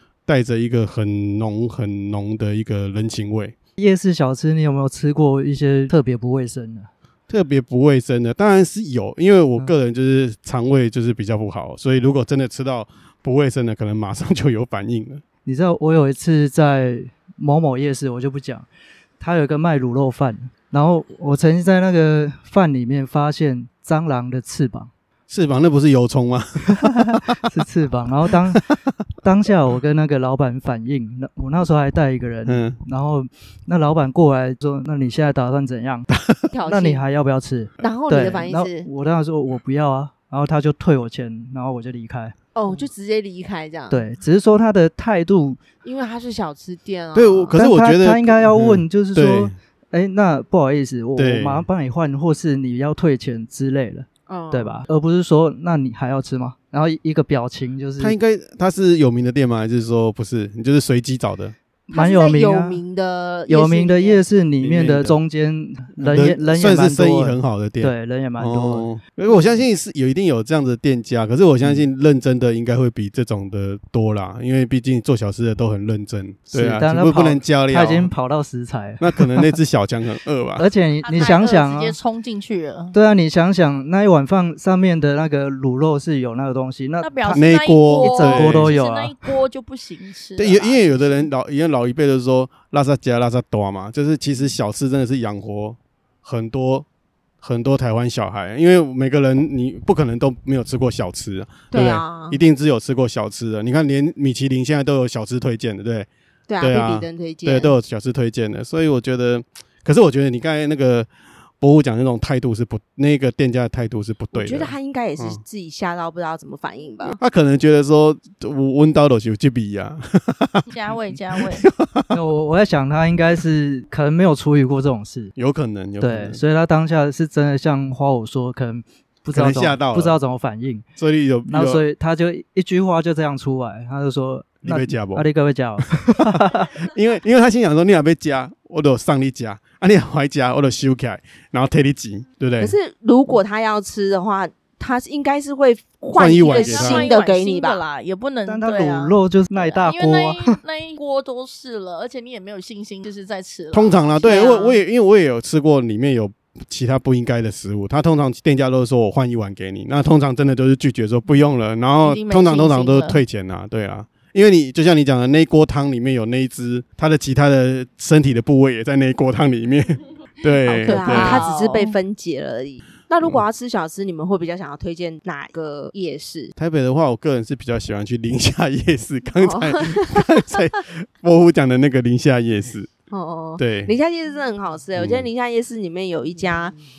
带着一个很浓很浓的一个人情味，夜市小吃，你有没有吃过一些特别不卫生的？特别不卫生的，当然是有，因为我个人就是肠胃就是比较不好，所以如果真的吃到不卫生的，可能马上就有反应 了。你知道我有一次在某某夜市，我就不讲，他有一个卖卤肉饭，然后我曾经在那个饭里面发现蟑螂的翅膀翅膀那不是油葱吗？ 是翅膀，然后当当下我跟那个老板反映，那我那时候还带一个人，嗯，然后那老板过来说：“那你现在打算怎样？挑那你衅还要不要吃然？”后你对，的反然应后是我当然说我不要啊，然后他就退我钱，然后我就离开。哦，就直接离开这样。，对，只是说他的态度因为它是小吃店啊。对我可是但我他觉得他应该要嗯问，就是对说，，哎、那不好意思，我对我马上帮你换，或是你要退钱之类的，嗯对？吧？而不是说，那你还要吃吗？然后一一个表情就是他应该他是有名的店吗？还是说不是？你就是随机找的？蛮有名有啊，名的有名的夜夜市市里里面面的的中间人也人也算蛮是生意多的，很好的店，对，人也蛮多的。哦，因为我相信是有一定有这样的店家，可是我相信认真的应该会比这种的多啦，因为毕竟做小吃的都很认真，是对啊，但他只不过跑不能加料。他已经跑到食材了，那可能那只小强很饿吧？而且你他你哪想个想直啊，接冲进去了。对啊，你想想那一碗饭上面的那个卤肉是有那个东西，那那表他示那那一锅锅一整锅都有啊其实那一锅就不行吃了啦。对，有因为有的人老，因为老一辈都说拉萨加拉萨多嘛，就是其实小吃真的是养活很多很多台湾小孩，因为每个人你不可能都没有吃过小吃啊，对不对对？啊一，定只有吃过小吃的，你看连米其林现在都有小吃推荐的，对不对？对啊，对啊比比登推荐，对，都有小吃推荐的，所以我觉得，可是我觉得你刚才那个博物讲那种态度是不，那个店家的态度是不我对觉的得。他应该也是嗯自己吓到不知道怎么反应吧。他可能觉得说，我温刀都有这啊比呀，加味加味，那我我在想他应该是可能没有处理过这种事， 有可能，有可对，能，所以他当下是真的像花舞说，可能不知可道能怎么吓到了不知道怎么反应，所以有然后有所以他就一句话就这样出来，他就说：“你被夹不阿？力哥被夹哦，嗯因为因为他心想说，你俩被夹，我都上你夹；啊，你俩怀夹，我都收起来，然后退你钱，对不可对？是如果他要吃的话，他是应该是会换换一一碗个给他新的给你吧吧？啦，也不能但他对啊卤肉就是那一大因锅为啊、那 一那一锅都是了，而且你也没有信心就是在吃了。通常啦，对对啊我我也因为我也有吃过里面有其他不应该的食物，他通常店家都是说我换一碗给你，那通常真的都是拒绝说不用了，然后已经没通常信心通常都是了退钱啊，对啊。因为你就像你讲的，那一锅汤里面有那一只，它的其他的身体的部位也在那一锅汤里面。 对嗯对可啊，怕哦对，他只是被分解了而已。那如果要吃小吃，你们会比较想要推荐哪个夜市？台北的话，我个人是比较喜欢去宁夏夜市。刚才哦 刚才模糊讲的那个宁夏夜市，哦哦，对，宁夏夜市真的很好吃、欸，我觉得嗯宁夏夜市里面有一家